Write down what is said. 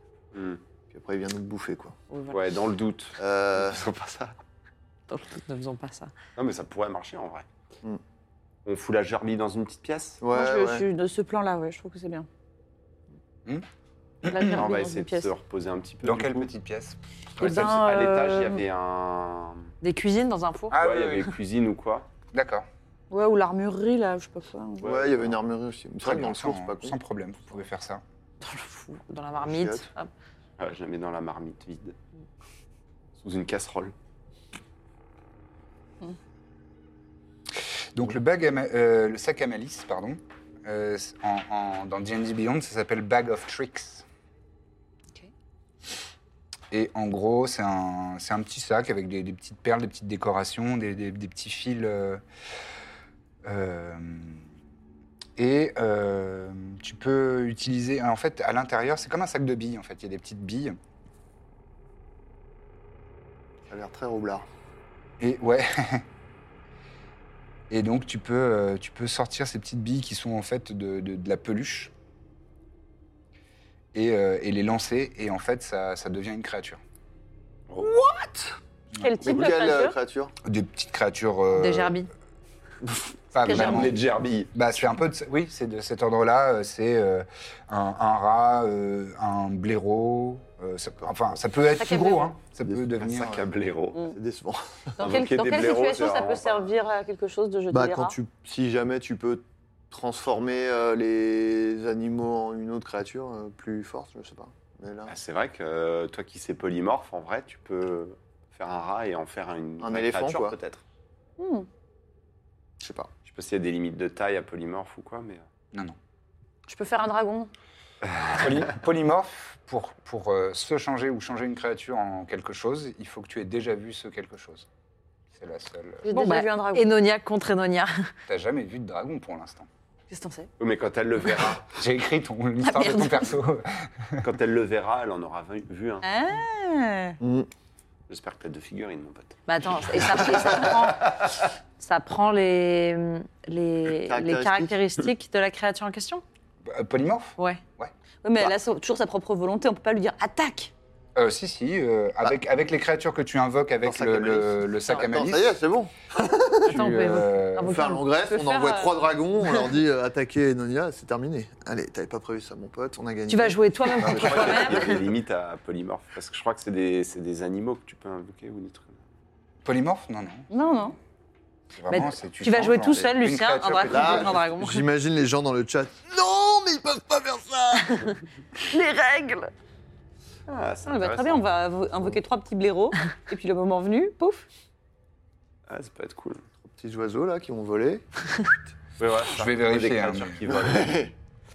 Mhm. Puis après, il vient nous bouffer, quoi. Oui, voilà. Ouais, dans le doute. Euh, Ils font pas ça. Donc, ne faisons pas ça. Non, mais ça pourrait marcher en vrai. Mhm. On fout la gerbille dans une petite pièce ouais, Moi, je, je ouais. suis de ce plan-là, ouais, je trouve que c'est bien. Hmm La Non, gerbille On va dans une essayer de pièce. se reposer un petit peu. Dans du quelle coup. petite pièce Ouais, Eh celle-ci, ben, À l'étage, il y euh, avait un. Des cuisines dans un four Ah ouais, oui, il y avait oui. cuisine ou quoi. D'accord. Ouais, ou l'armurerie, là, je sais pas quoi. Ouais, il y avait une armurerie aussi. Mais c'est vrai que dans le four, c'est pas con. Sans problème, vous pouvez faire ça. Dans le four, dans la marmite. Chiottes. hop. Ah, je la mets dans la marmite vide. Sous une casserole. Donc le, bag à ma- euh, le sac à malice, pardon, euh, c'est- en, en- dans D&D Beyond, ça s'appelle Bag of Tricks. Ok. Et en gros, c'est un, c'est un petit sac avec des, des petites perles, des petites décorations, des, des- des petits fils. euh, euh, et euh, tu peux utiliser, en fait, à l'intérieur, c'est comme un sac de billes, en fait. Il y a des petites billes. Ça a l'air très roublard. Et ouais. Et donc tu peux, euh, tu peux sortir ces petites billes qui sont en fait de, de- de la peluche et, euh, et les lancer et en fait ça, ça devient une créature. Quel type de Quelle euh, créature créature Des petites créatures. euh, Des gerbilles. Pas Des vraiment. Les gerbilles. Bah, c'est un peu de, ce- oui c'est de cet ordre-là. euh, C'est euh, un, un rat, euh, un blaireau. euh, ça peut- enfin ça peut être Sac à plus gros. blaireau. Hein. Ça peut Un devenir. sac euh, à blaireau. C'est décevant. Dans, quelle- Invoquer dans des quelle blaireaux, c'est situation ça vraiment peut pas- servir à quelque chose de hein jeter Bah, les quand hein. rats tu, si jamais tu peux transformer euh, les animaux en une autre créature euh, plus forte, je sais pas. Mais là, Ah, c'est vrai que euh, toi qui sais polymorphe, en vrai, tu peux faire un rat et en faire une, Un une éléphant, créature, quoi. peut-être. Hmm. je sais pas. Je sais pas s'il y a des limites de taille à polymorphe ou quoi, mais... euh. Non non. Je peux faire un dragon. Poly- polymorphe pour pour euh, se changer ou changer une créature en quelque chose, il faut que tu aies déjà vu ce quelque chose. C'est la seule. J'ai Bon, déjà bah, vu un dragon. Enonia contre Enonia. T'as jamais vu de dragon pour l'instant. Qu'est-ce que t'en sais Oui, mais quand elle le verra, J'ai écrit ton- l'histoire de ton Ah, merde. perso. quand elle le verra, elle en aura vu, vu Hein un. Hein Ah. J'espère que t'as deux figurines, mon pote. Bah attends, et ça, et ça prend, ça prend les, les, Caractéristiques. les caractéristiques de la créature en question Euh, polymorphe Ouais. Oui, mais Bah. elle a son- toujours sa propre volonté, on peut pas lui dire attaque Euh, Si, si. euh, avec, avec les créatures que tu invoques avec Ah. Dans le, sac à malice. le- le Ah, sac à Attends, malice. ça y est, c'est bon. tu, Attends, on peut évoquer. euh, Ah bon, On fait un tu long greffe, peux on faire, envoie euh, trois dragons, on leur dit euh, attaquer Nonia, c'est terminé. Allez, t'avais pas prévu ça, mon pote, on a gagné. Tu vas jouer toi-même Ah, mais je contre crois qu'il y a- il y a toi-même. des limites à polymorphe, parce que je crois que c'est des, c'est des animaux que tu peux invoquer ou des trucs. Polymorphe Non, non. Non, non. C'est Vraiment, Mais c'est- tu vas changes jouer en- tout seul, une Lucien, créature en que tu as dragon contre un déjà- dragon. J'imagine les gens dans le chat. Non, mais ils peuvent pas faire ça Les règles Ah, c'est Ah, bah, Très intéressant. bien, on va invo- invoquer trois petits blaireaux, et puis le moment venu, pouf Ah, ça peut être cool. Petits oiseaux là qui ont volé. Ouais, ouais, Je vais vérifier, Des hein, créatures mais- qui volent.